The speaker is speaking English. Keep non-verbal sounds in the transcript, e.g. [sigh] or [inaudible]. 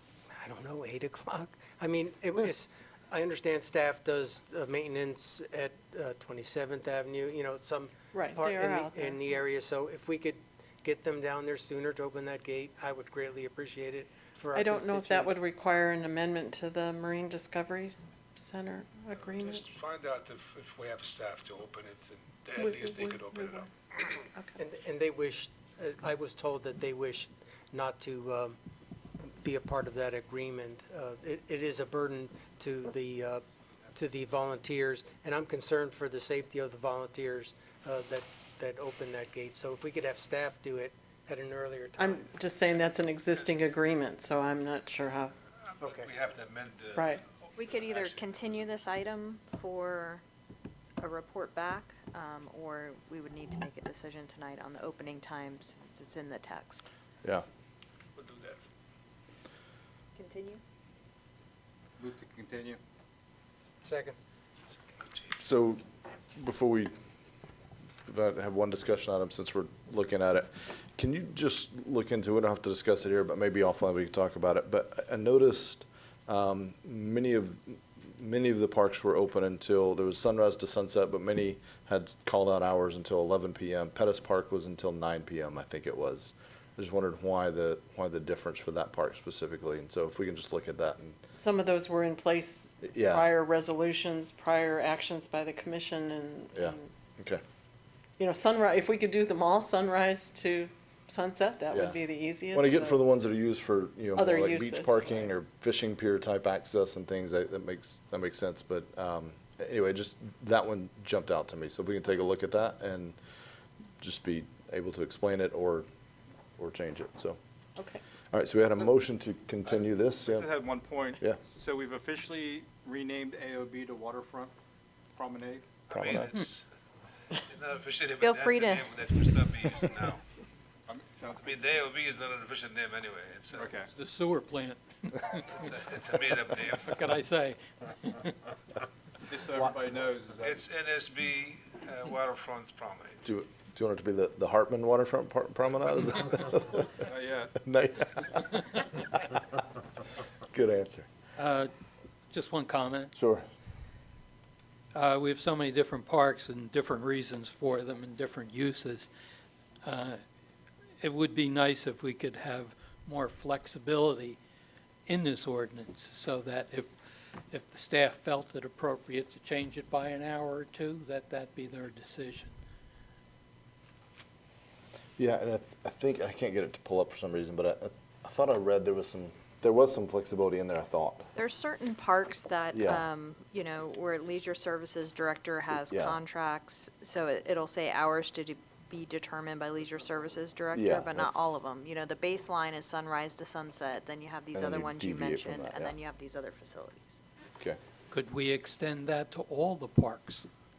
I don't know, 8 o'clock? I mean, Hmm. it was, I understand staff does uh, maintenance at uh, 27th Avenue, you know, some Right, part they in are the- out there. In the area, so if we could get them down there sooner to open that gate, I would greatly appreciate it for our I don't know if that would constituents. require an amendment to the Marine Discovery Center agreement. Just find out if, if we have staff to open it, and We- at least they we- could we open it up. will. Okay. And, and they wish, uh, I was told that they wish not to um, be a part of that agreement. Uh, It, it is a burden to the, uh, to the volunteers, and I'm concerned for the safety of the volunteers uh, that, that open that gate. So if we could have staff do it at an earlier I'm time. just saying that's an existing agreement, so I'm not sure how, But Okay. We have to amend the. Right. We could either action. continue this item for a report back, um, or we would need to make a decision tonight on the opening time since it's in the text. Yeah, We'll do that. Continue? Move to continue. Second. so before we about have one discussion item, since we're looking at it, can you just look into, we don't have to discuss it here, but maybe offline we can talk about it, but I I noticed um, many of, many of the parks were open until, there was sunrise to sunset, but many had called out hours until eleven PM. Pettus Park was until nine PM, I think it was. I just wondered why the, why the difference for that park specifically, and so if we can just look at that and some of those were in place Yeah. prior resolutions, prior actions by the commission and, Yeah. and, Okay. you know, sunrise, if we could do them all sunrise to sunset, that Yeah. would be the easiest. When I get but- for the ones that are used for, you know, Other more like uses, beach parking or fishing pier type access and things, that, that makes, that makes sense, but, um, anyway, just, that one jumped out to me, so if we can take a look at that and just be able to explain it or, or change it, so. Okay. All right, so we had a motion to continue this, I just yeah, had one point. Yeah. So we've officially renamed AOB to Waterfront Promenade. I mean, Promenade. [laughs] it's, it's not official name, Feel but that's free the to- name that we're still being used now. Um, Sounds I mean, the AOB is not an official name anyway, it's a, Okay. The sewer plant, it's a- it's a made-up name. what can I say? [laughs] Just so everybody knows, is that It's NSB uh, Waterfront Promenade. [laughs] do, do you want it to be the, the Hartman Waterfront Par- Promenade? Is that- [laughs] [laughs] No. not yet. Good answer, Uh, Just one comment. sure, Uh, We have so many different parks and different reasons for them and different uses. Uh, It would be nice if we could have more flexibility in this ordinance so that if, if the staff felt it appropriate to change it by an hour or two, that that be their decision. Yeah, and I, th- I think I can't get it to pull up for some reason, but I- I, I thought I read there was some there was some flexibility in there. I thought. There are certain parks that, Yeah. um, you know, where Leisure Services Director has Yeah. contracts, so it- it'll say hours to de- be determined by Leisure Services Yeah, Director, but not all that's- of them. You know, the baseline is sunrise to sunset, then you have these And then other you ones you deviate from mentioned, that, and yeah. then you have these other facilities. Okay, Could we extend that to all the parks?